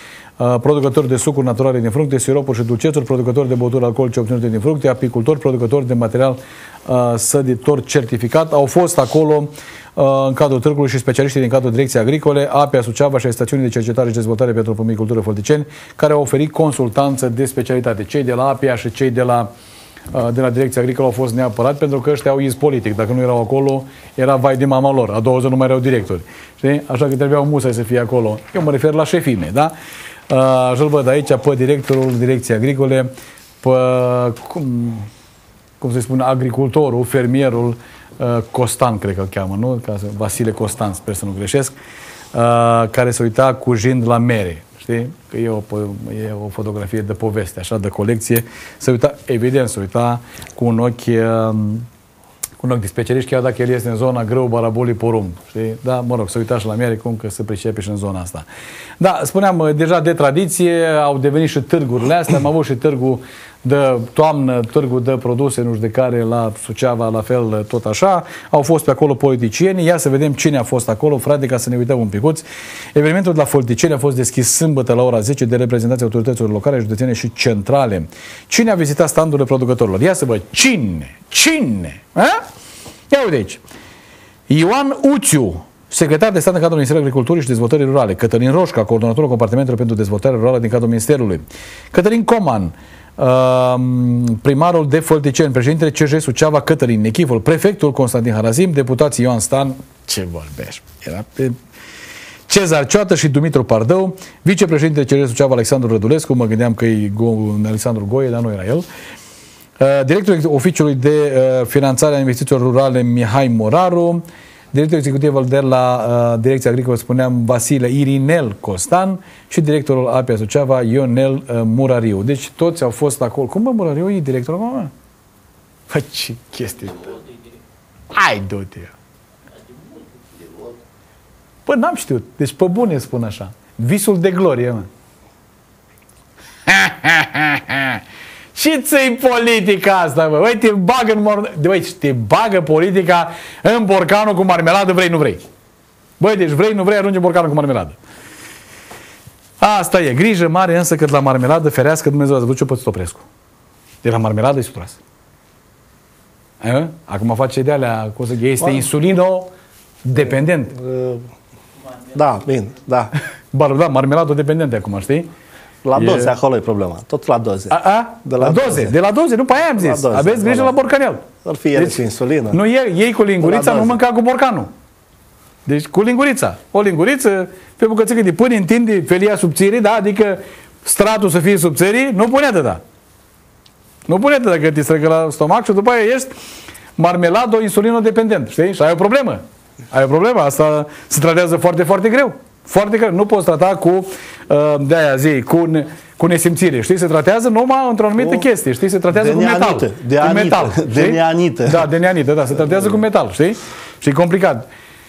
uh, producători de sucuri naturale din fructe, siropuri și dulcețuri, producători de băuturi alcoolice obținute din fructe, apicultori, producători de material uh, săditor certificat. Au fost acolo în cadrul târgului și specialiștii din cadrul Direcției Agricole, APA Suceava și a Stațiunii de Cercetare și Dezvoltare pentru Pomicultură Fălticeni, care au oferit consultanță de specialitate. Cei de la APA și cei de la uh, de la Direcția Agricolă au fost neapărat pentru că ăștia au iz politic. Dacă nu erau acolo, era vai de mama lor. A doua zi nu mai erau directori. Știi? Așa că trebuiau musai să fie acolo. Eu mă refer la șefime, da? Așa-l văd aici pe directorul Direcției Agricole, pe, cum, cum se spune, agricultorul, fermierul Costan, cred că îl cheamă, nu? Vasile Costan, sper să nu greșesc. uh, care se uita cu jind la mere. Știi? Că e o, e o fotografie de poveste, așa, de colecție. Se uita, evident, se uita cu un ochi uh, cu un ochi de specialiști, chiar dacă el este în zona greu, barabolii, porumb. Știi? Da, mă rog, să uita și la miere, cum că se pricepe și în zona asta. Da, spuneam, uh, deja de tradiție au devenit și târgurile astea. Am avut și târgul de toamnă, târgul de produse, nu știu de care, la Suceava, la fel, tot așa. Au fost pe acolo politicieni. Ia să vedem cine a fost acolo, frate, ca să ne uităm un picuț. Evenimentul de la politicieni a fost deschis sâmbătă la ora 10 de reprezentanții autorităților locale, județene și centrale. Cine a vizitat standurile producătorilor? Ia să văd. Cine? Cine? A? Ia uite aici. Ioan Uțiu, secretar de stat în cadrul Ministerului Agriculturii și Dezvoltării Rurale, Cătălin Roșca, coordonatorul compartimentului pentru dezvoltare rurală din cadrul Ministerului, Cătălin Coman, primarul de Fălticeni, președintele CJ Suceava Cătălin Nechivul, prefectul Constantin Harazim, deputații Ioan Stan, ce vorbești, era pe Cezar Cioată și Dumitru Pardău, vicepreședintele CJ Suceava Alexandru Rădulescu, mă gândeam că e Go- Alexandru Goie, dar nu era el, directorul oficiului de finanțare a investițiilor rurale Mihai Moraru, directorul executiv de la uh, Direcția Agricolă, spuneam, Vasile Irinel Costan și directorul Apia Suceava, Ionel uh, Murariu. Deci toți au fost acolo. Cum bă, Murariu e directorul acum? Fă, ce chestie. Hai, du-te. Păi n-am știut. Deci pe bune spun așa. Visul de glorie, mă. Și ți politica asta, bă? Băi, te bagă în mor... Băi, te bagă politica în borcanul cu marmeladă, vrei, nu vrei. Băi, deci vrei, nu vrei, arunci borcanul cu marmeladă. Asta e. Grijă mare însă că la marmeladă ferească Dumnezeu. Ați văzut ce poți oprescu. De la marmeladă e suturas. Acum face de alea, este insulino dependent. Da, bine, da. Bar, da, marmeladă dependent acum, știi? La doze, e... acolo e problema. Tot la doze. A, a? De la, la doze. doze. De la doze, nu pe aia am zis. Doze, Aveți grijă la, la borcanel. Ar fi deci, cu insulină. Nu, ei, ei cu lingurița, nu mânca cu borcanul. Deci cu lingurița. O linguriță, pe bucățică de pâine, întinde felia subțirii, da? Adică stratul să fie subțirii, nu pune da. Nu pune atâta că te străgă la stomac și după aia ești marmelado insulino-dependent, știi? Și ai o problemă. Ai o problemă. Asta se tratează foarte, foarte greu. Foarte greu. Nu poți trata cu, uh, de aia zi, cu, cu nesimțire. Știi? Se tratează numai într-o anumită chestie. Știi? Se tratează de cu neanită, metal. De cu anită, metal. De neanită. Da, de neanită, da. Se tratează cu metal. Știi? Și e complicat.